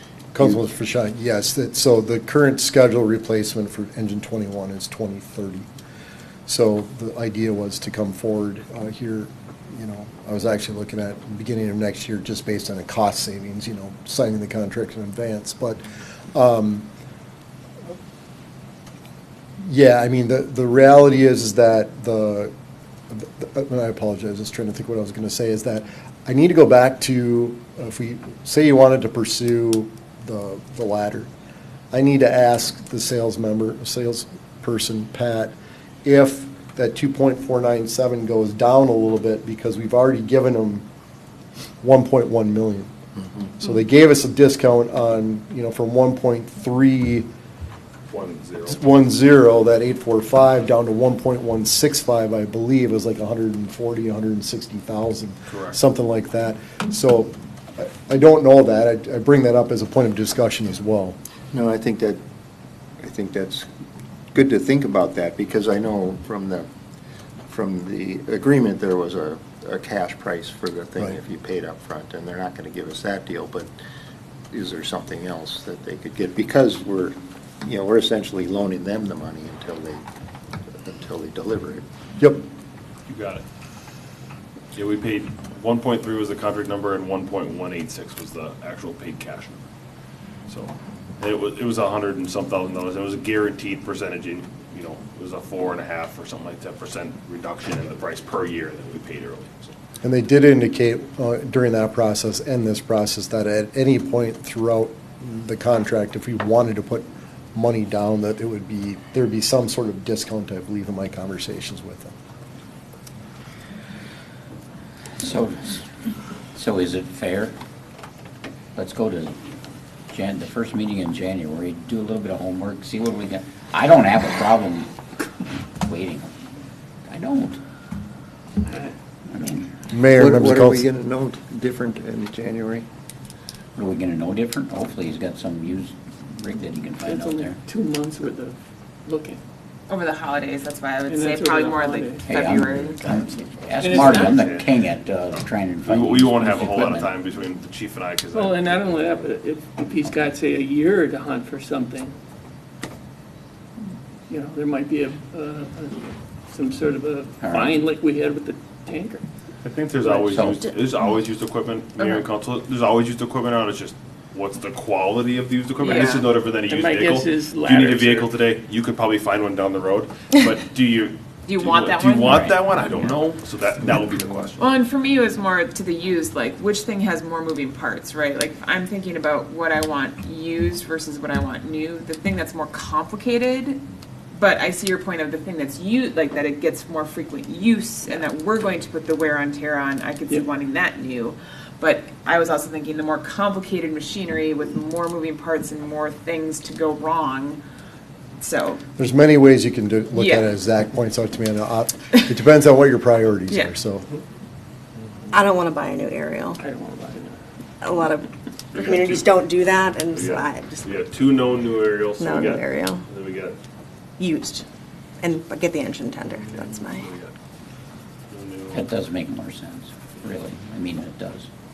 Councilman Fisher, yes, that, so the current schedule replacement for engine twenty-one is twenty thirty. So the idea was to come forward uh, here, you know, I was actually looking at the beginning of next year, just based on the cost savings, you know, signing the contract in advance, but, um, yeah, I mean, the, the reality is is that the, the- and I apologize, I was trying to think what I was gonna say, is that I need to go back to, uh, if we, say you wanted to pursue the, the latter, I need to ask the sales member, salesperson, Pat, if that two point four nine seven goes down a little bit, because we've already given them one point one million. So they gave us a discount on, you know, from one point three One zero. one zero, that eight four five, down to one point one six five, I believe, is like a hundred and forty, a hundred and sixty thousand. Correct. Something like that. So I- I don't know that. I, I bring that up as a point of discussion as well. No, I think that, I think that's good to think about that, because I know from the, from the agreement, there was a, a cash price for the thing Right. if you paid up front, and they're not gonna give us that deal, but is there something else that they could get? Because we're, you know, we're essentially loaning them the money until they, until they deliver it. Yep, You got it. Yeah, we paid, one point three was the contract number and one point one eight six was the actual paid cash number. So, and it was, it was a hundred and some thousand dollars, and it was a guaranteed percentage in, you know, it was a four and a half or something like that percent reduction in the price per year that we paid early, so. And they did indicate uh, during that process and this process that at any point throughout the contract, if we wanted to put money down, that it would be, there'd be some sort of discount, I believe, in my conversations with them. So, so is it fair? Let's go to Jan, the first meeting in January, do a little bit of homework, see what we got. I don't have a problem waiting. I don't. I mean, Mayor, What- members of What are we council. gonna know different in January? are we gonna know different? Hopefully he's got some used rig that he can find That's out only there. two months worth of looking. Over the holidays, that's why I would And say that's probably over the more like holidays. Hey, I'm- February. I'm- Ask And it's Marty, not- I'm the king at, uh, trying to We, find. we used won't have a whole lot of equipment. time between the chief and I, cause Well, and I, not only that, but if, if he's got, say, a year to hunt for something, you know, there might be a, a- a- some sort of a All right. fine like we had with the tanker. I think there's always So- used, there's always used equipment, mayor and council, there's always used equipment out, it's just, what's the quality of the used equipment? This Yeah. is no different than a And used my vehicle. guess is Do you need a ladders vehicle are- today? You could probably find one down the road, but do you? Do you want that Do one? you want Right. that one? I don't know, so that, that will be the question. Well, and for me, it was more to the used, like which thing has more moving parts, right? Like I'm thinking about what I want used versus what I want new. The thing that's more complicated, but I see your point of the thing that's used, like that it gets more frequent use and that we're going to put the wear on tear on. I could see Yeah. wanting that new. But I was also thinking the more complicated machinery with more moving parts and more things to go wrong. So There's many ways you can do, look at Yeah. it, as Zach points out to me, and uh, it depends on what your priorities Yeah. are, so. I don't want to buy a new aerial. I don't want to buy it. A lot of communities don't do that, and We so I got, just we got two known new aerials, so no we new got, aerial, then we got, used, and but get the engine tender. That's my. we got no That new, does make more sense, really. I mean, it does.